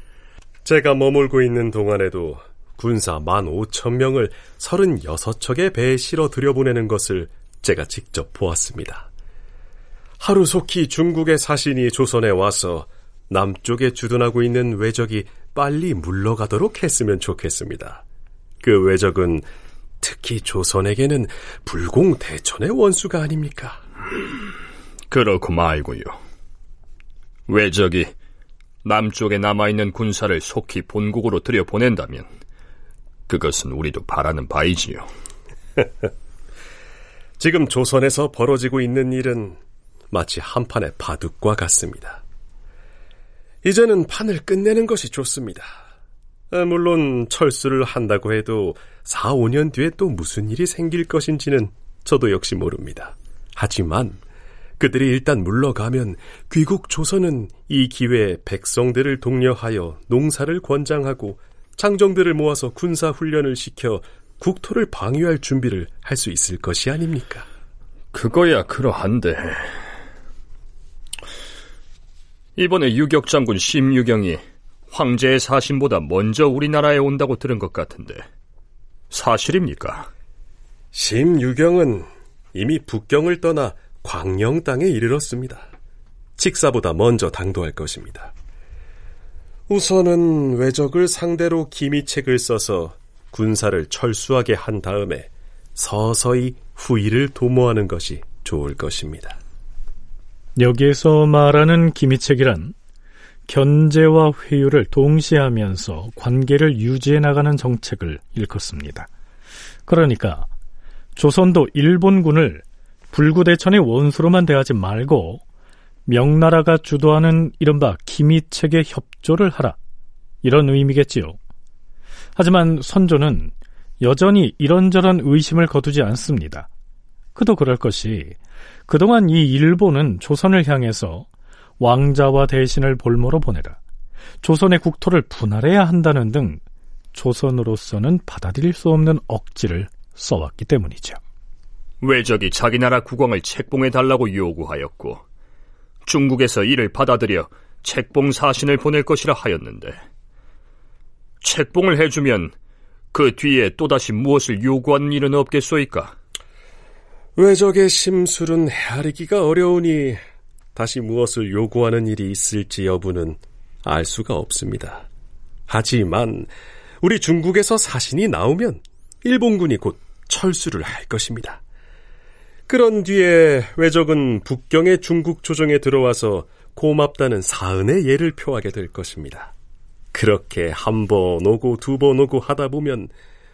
제가 머물고 있는 동안에도 군사 만 오천 명을 서른여섯 척의 배에 실어 들여보내는 것을 제가 직접 보았습니다. 하루속히 중국의 사신이 조선에 와서 남쪽에 주둔하고 있는 외적이 빨리 물러가도록 했으면 좋겠습니다. 그 외적은 특히 조선에게는 불공대천의 원수가 아닙니까? 그렇고 말고요. 외적이 남쪽에 남아있는 군사를 속히 본국으로 들여보낸다면 그것은 우리도 바라는 바이지요. 지금 조선에서 벌어지고 있는 일은 마치 한판의 바둑과 같습니다. 이제는 판을 끝내는 것이 좋습니다. 아, 물론 철수를 한다고 해도 4, 5년 뒤에 또 무슨 일이 생길 것인지는 저도 역시 모릅니다. 하지만 그들이 일단 물러가면 귀국 조선은 이 기회에 백성들을 독려하여 농사를 권장하고 장정들을 모아서 군사 훈련을 시켜 국토를 방위할 준비를 할 수 있을 것이 아닙니까? 그거야 그러한데 이번에 유격 장군 심유경이 황제의 사신보다 먼저 우리나라에 온다고 들은 것 같은데 사실입니까? 심유경은 이미 북경을 떠나 광영 땅에 이르렀습니다. 직사보다 먼저 당도할 것입니다. 우선은 외적을 상대로 기미책을 써서 군사를 철수하게 한 다음에 서서히 후위를 도모하는 것이 좋을 것입니다. 여기에서 말하는 기미책이란 견제와 회유를 동시에 하면서 관계를 유지해 나가는 정책을 일컫습니다. 그러니까 조선도 일본군을 불구대천의 원수로만 대하지 말고 명나라가 주도하는 이른바 기미책에 협조를 하라. 이런 의미겠지요. 하지만 선조는 여전히 이런저런 의심을 거두지 않습니다. 그도 그럴 것이 그동안 이 일본은 조선을 향해서 왕자와 대신을 볼모로 보내라. 조선의 국토를 분할해야 한다는 등 조선으로서는 받아들일 수 없는 억지를 써왔기 때문이죠. 외적이 자기 나라 국왕을 책봉해 달라고 요구하였고 중국에서 이를 받아들여 책봉 사신을 보낼 것이라 하였는데 책봉을 해주면 그 뒤에 또다시 무엇을 요구하는 일은 없겠소이까? 외적의 심술은 헤아리기가 어려우니 다시 무엇을 요구하는 일이 있을지 여부는 알 수가 없습니다. 하지만 우리 중국에서 사신이 나오면 일본군이 곧 철수를 할 것입니다. 그런 뒤에 외적은 북경의 중국 조정에 들어와서 고맙다는 사은의 예를 표하게 될 것입니다. 그렇게 한 번 오고 두 번 오고 하다 보면